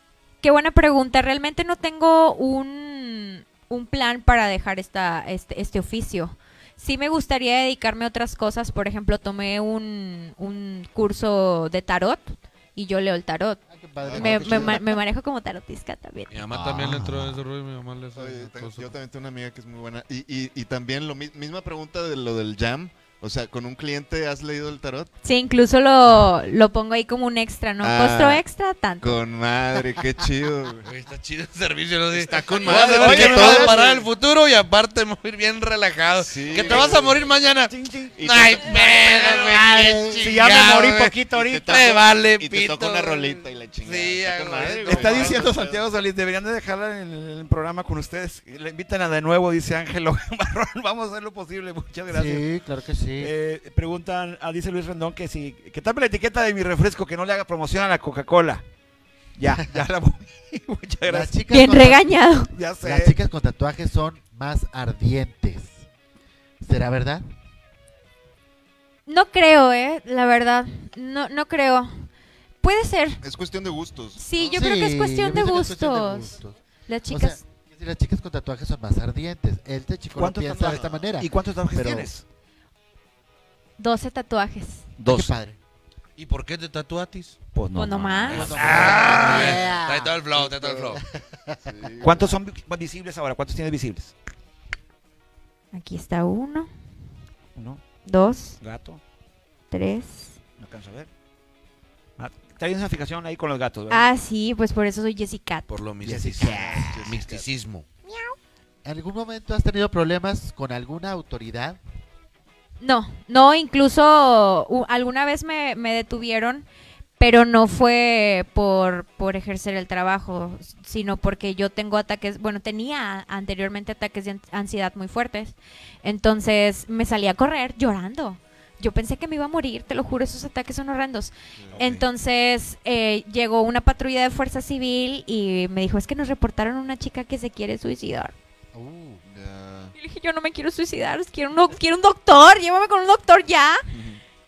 Qué buena pregunta. Realmente no tengo un, un plan para dejar esta, este, este oficio. Sí me gustaría dedicarme a otras cosas. Por ejemplo, tomé un, un curso de tarot y yo leo el tarot. Ah, qué padre. Me, qué me chido. ma- me manejo como tarotista también. Mi mamá también le entró Ah. a ese rollo, mi mamá le hace Oye, una tengo- cosa. yo también tengo una amiga que es muy buena. Y, y- y también lo mi- misma pregunta de lo del jam. O sea, con un cliente has leído el tarot. Sí, incluso lo, lo pongo ahí como un extra, ¿no? Ah. Costo extra, tanto. Con madre, qué chido. güey. Güey, está chido el servicio, ¿no? Está con Vas a madre, ver oye, que me vas a todos- parar el futuro y aparte morir bien relajado. Sí, que te vas a morir mañana. Y Ay, te- pero, güey. Si Eh, ya me morí poquito y te ahorita. toca- Me vale, Y te pito. toca una rolita y la chingada. Sí, Está a con huevo. madre, güey. Está No, diciendo no, Santiago Solís, deberían de dejarla en el, en el programa con ustedes. La invitan a de nuevo, dice Ángelo Barrón. Vamos a hacer lo posible, muchas gracias. Sí, claro que sí. Eh, preguntan, ah, dice Luis Rendón que si, que tape la etiqueta de mi refresco, que no le haga promoción a la Coca-Cola. Ya, ya la Muchas Las gracias. chicas Bien con- regañado. Ya sé. Las chicas con tatuajes son más ardientes. ¿Será verdad? No creo, ¿eh? La verdad. No, no creo. Puede ser. Es cuestión de gustos. Sí, yo Sí, creo que es cuestión yo de pienso que es cuestión de gustos. gustos. Las O chicas. sea, que si las chicas con tatuajes son más ardientes. Este chico no ¿Cuántos piensa de tatuajes? esta manera. ¿Y cuántos tatuajes Pero- tienes? 12 tatuajes. Qué padre. ¿Y por qué te tatuatis? Pues No, más. Ah, yeah. Trae todo el flow, trae todo el flow. Sí, güey. ¿Cuántos son vi- visibles ahora? ¿Cuántos tienes visibles? Aquí está uno, Uno, dos, gato, tres. no alcanzo a ver. Ah, traes una fijación ahí con los gatos, ¿verdad? Ah, sí, pues por eso soy Jessica. Por lo misticismo. Jessica. Misticismo. ¿En algún momento has tenido problemas con alguna autoridad? No, no, incluso u- alguna vez me, me detuvieron, pero no fue por, por ejercer el trabajo, s- sino porque yo tengo ataques, bueno, tenía anteriormente ataques de an- ansiedad muy fuertes, entonces me salí a correr llorando. Yo pensé que me iba a morir, te lo juro, esos ataques son horrendos. Entonces eh, llegó una patrulla de fuerza civil y me dijo, es que nos reportaron una chica que se quiere suicidar. Uh, Ya. Y le dije, yo no me quiero suicidar, quiero un, doc- quiero un doctor, llévame con un doctor ya.